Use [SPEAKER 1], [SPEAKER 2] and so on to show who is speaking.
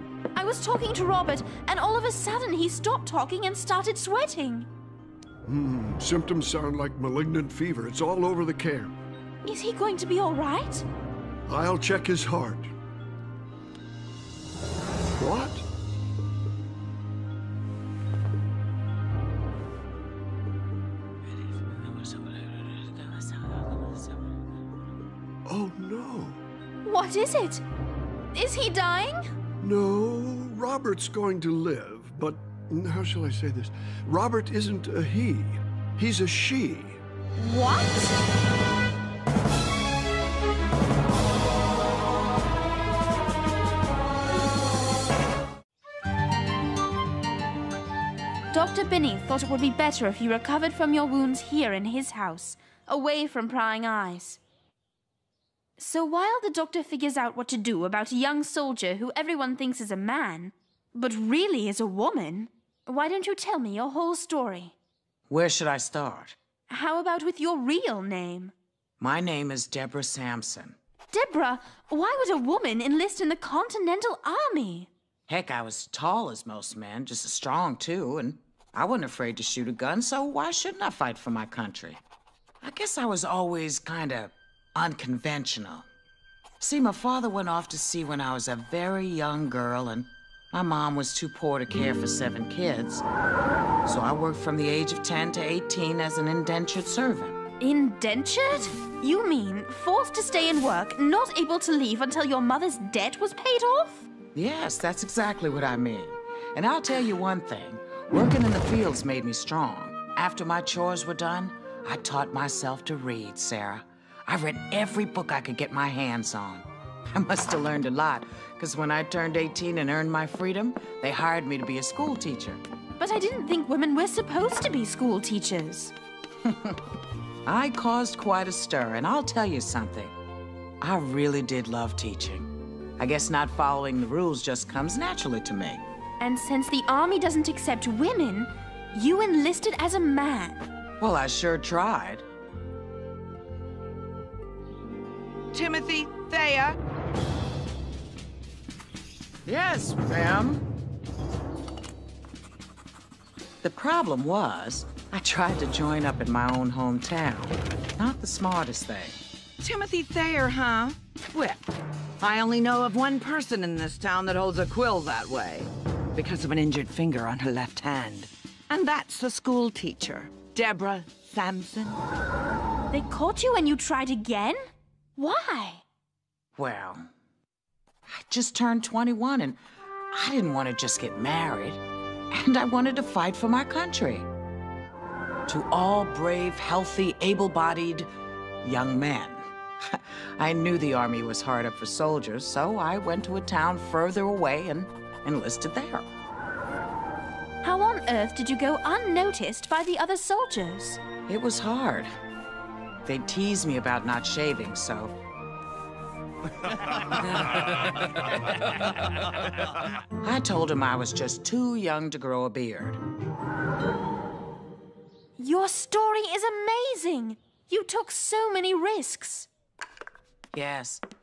[SPEAKER 1] I was talking to Robert, and all of a sudden he stopped talking and started sweating.
[SPEAKER 2] Hmm, symptoms sound like malignant fever. It's all over the camp.
[SPEAKER 1] Is he going to be all right?
[SPEAKER 2] I'll check his heart. What? Oh no.
[SPEAKER 1] What is it? Is he dying?
[SPEAKER 2] No, Robert's going to live, but how shall I say this? Robert isn't a he, he's a she.
[SPEAKER 1] What? Dr. Binney thought it would be better if you recovered from your wounds here in his house, away from prying eyes. So while the doctor figures out what to do about a young soldier who everyone thinks is a man, but really is a woman, why don't you tell me your whole story?
[SPEAKER 3] Where should I start?
[SPEAKER 1] How about with your real name?
[SPEAKER 3] My name is Deborah Sampson.
[SPEAKER 1] Deborah, why would a woman enlist in the Continental Army?
[SPEAKER 3] Heck, I was tall as most men, just as strong too, and I wasn't afraid to shoot a gun, so why shouldn't I fight for my country? I guess I was always kind of unconventional. See, my father went off to sea when I was a very young girl, and my mom was too poor to care for seven kids. So I worked from the age of 10 to 18 as an indentured servant.
[SPEAKER 1] Indentured? You mean forced to stay and work, not able to leave until your mother's debt was paid off?
[SPEAKER 3] Yes, that's exactly what I mean. And I'll tell you one thing working in the fields made me strong. After my chores were done, I taught myself to read, Sarah. I read every book I could get my hands on. I must have learned a lot, because when I turned 18 and earned my freedom, they hired me to be a school teacher.
[SPEAKER 1] But I didn't think women were supposed to be school teachers.
[SPEAKER 3] I caused quite a stir, and I'll tell you something. I really did love teaching. I guess not following the rules just comes naturally to me.
[SPEAKER 1] And since the army doesn't accept women, you enlisted as a man.
[SPEAKER 3] Well, I sure tried.
[SPEAKER 4] Timothy Thayer.
[SPEAKER 3] Yes, ma'am. The problem was, I tried to join up in my own hometown. Not the smartest thing.
[SPEAKER 4] Timothy Thayer, huh? Well, I only know of one person in this town that holds a quill that way because of an injured finger on her left hand. And that's the school teacher, Deborah Sampson.
[SPEAKER 1] They caught you and you tried again? Why?
[SPEAKER 3] Well, I just turned 21 and I didn't want to just get married. And I wanted to fight for my country. To all brave, healthy, able bodied young men. I knew the army was hard up for soldiers, so I went to a town further away and enlisted there.
[SPEAKER 1] How on earth did you go unnoticed by the other soldiers?
[SPEAKER 3] It was hard. They teased me about not shaving, so. I told him I was just too young to grow a beard.
[SPEAKER 1] Your story is amazing! You took so many risks.
[SPEAKER 3] Yes,